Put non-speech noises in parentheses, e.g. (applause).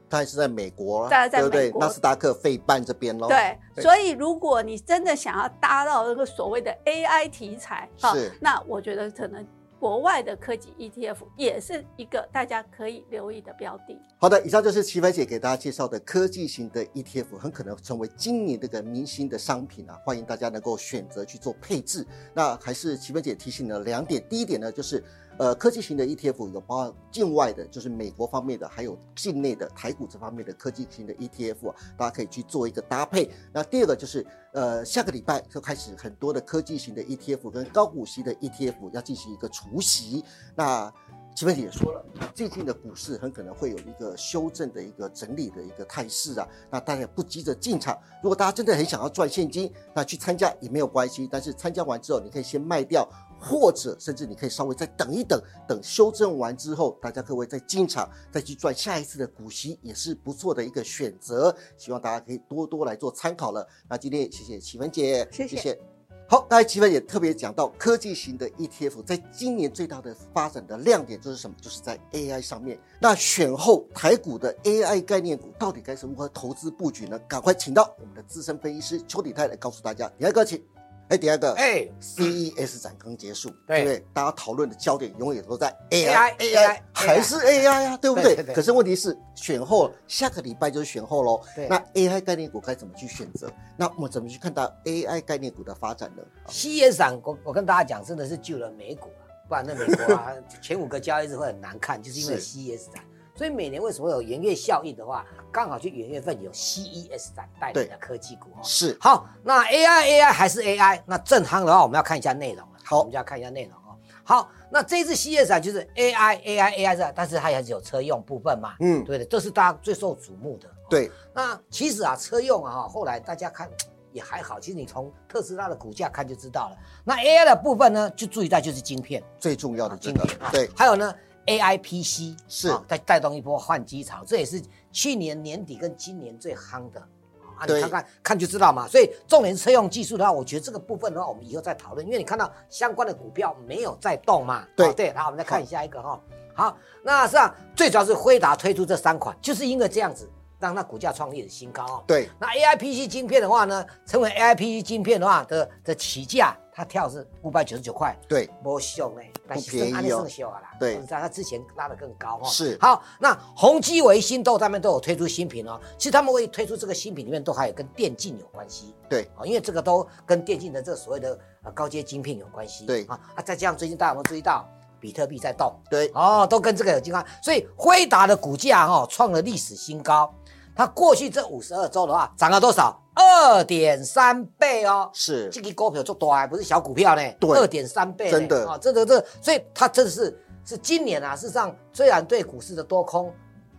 当然是在美国啊，当然在对不美对？国纳斯达克费半这边喽，，对，哦对所以如果你真的想要搭到那个所谓的 AI 题材，哈是那我觉得可能国外的科技 ETF 也是一个大家可以留意的标的。好的，以上就是齐凡姐给大家介绍的科技型的 ETF，很可能成为今年这个明星的商品啊，欢迎大家能够选择去做配置。那还是齐凡姐提醒了两点，第一点呢就是。呃，科技型的 ETF 有包含境外的，就是美国方面的，还有境内的台股这方面的科技型的 ETF 啊，大家可以去做一个搭配。那第二个就是，呃，下个礼拜就开始很多的科技型的 ETF 跟高股息的 ETF 要进行一个除息。那齐芬姐也说了，最近的股市很可能会有一个修正的一个整理的一个态势啊，那大家也不急着进场。如果大家真的很想要赚现金，那去参加也没有关系，但是参加完之后，你可以先卖掉，或者甚至你可以稍微再等一等，等修正完之后，大家各位再进场，再去赚下一次的股息，也是不错的一个选择。希望大家可以多多来做参考了。那今天也谢谢齐芬姐，谢谢好，刚才齐芬也特别讲到，科技型的 ETF 在今年最大的发展的亮点就是什么？就是在 AI 上面。那选后台股的 AI 概念股到底该如何投资布局呢？赶快请到我们的资深分析师邱鼎泰来告诉大家。你来哥，请。哎，第二个，哎，CES E 展刚结束，对对不对？大家讨论的焦点永远都在 AI AI AI 还是 AI 呀，对不对对对对？可是问题是选后，下个礼拜就是选后喽对。那 AI 概念股该怎么去选择？那我们怎么去看到 AI 概念股的发展呢？ CES 展，我我跟大家讲，真的是救了美股啊，不然那美 (laughs) 国啊前五个交易日会很难看，就是因为有是 CES 展。所以每年为什么有元月效应的话，刚好就元月份有 CES 展带领的对科技股哦。是好，那 AI AI 还是 AI，那正夯的话，我们要看一下内容了。好我们就要看一下内容哦。好，那这一次 CES 展就是 AI AI AI 这，但是它还是有车用部分嘛，嗯对不对？这是大家最受瞩目的。哦对，那其实啊，车用啊，哈后来大家看也还好。其实你从特斯拉的股价看就知道了。那 AI 的部分呢，就注意到就是晶片，最重要的啊这个片啊，对，还有呢，AI PC 是啊在带动一波换机潮，这也是去年年底跟今年最夯的。啊，你对看看看就知道嘛。所以重点是车用技术的话，我觉得这个部分的话，我们以后再讨论，因为你看到相关的股票没有在动嘛。对啊对，然后我们再看下一个哈、好，那实际上最主要是辉达推出这三款，就是因为这样子，让它股价创历史新高哦。对，那 AIPC 晶片的话呢，成为 AIPC 晶片的话的的起价，它跳是五百九十九块，对，不秀哎，但是不便宜哦安利圣秀啊啦，对你知道它之前拉得更高哦。是好，那宏基、维新豆他们都有推出新品哦。其实他们会推出这个新品里面都还有跟电竞有关系。对哦，因为这个都跟电竞的这个所谓的呃高阶晶片有关系。对啊啊，再加上最近大家有没有注意到比特币在动？对，哦，都跟这个有相关。所以辉达的股价哈、哦、创了历史新高，它过去这五十二周的话涨了多少？二点三倍哦。是这个股票做大，不是小股票呢，对二点三倍呢，真的啊，这个这个，所以它真的是是今年啊，事实上虽然对股市的多空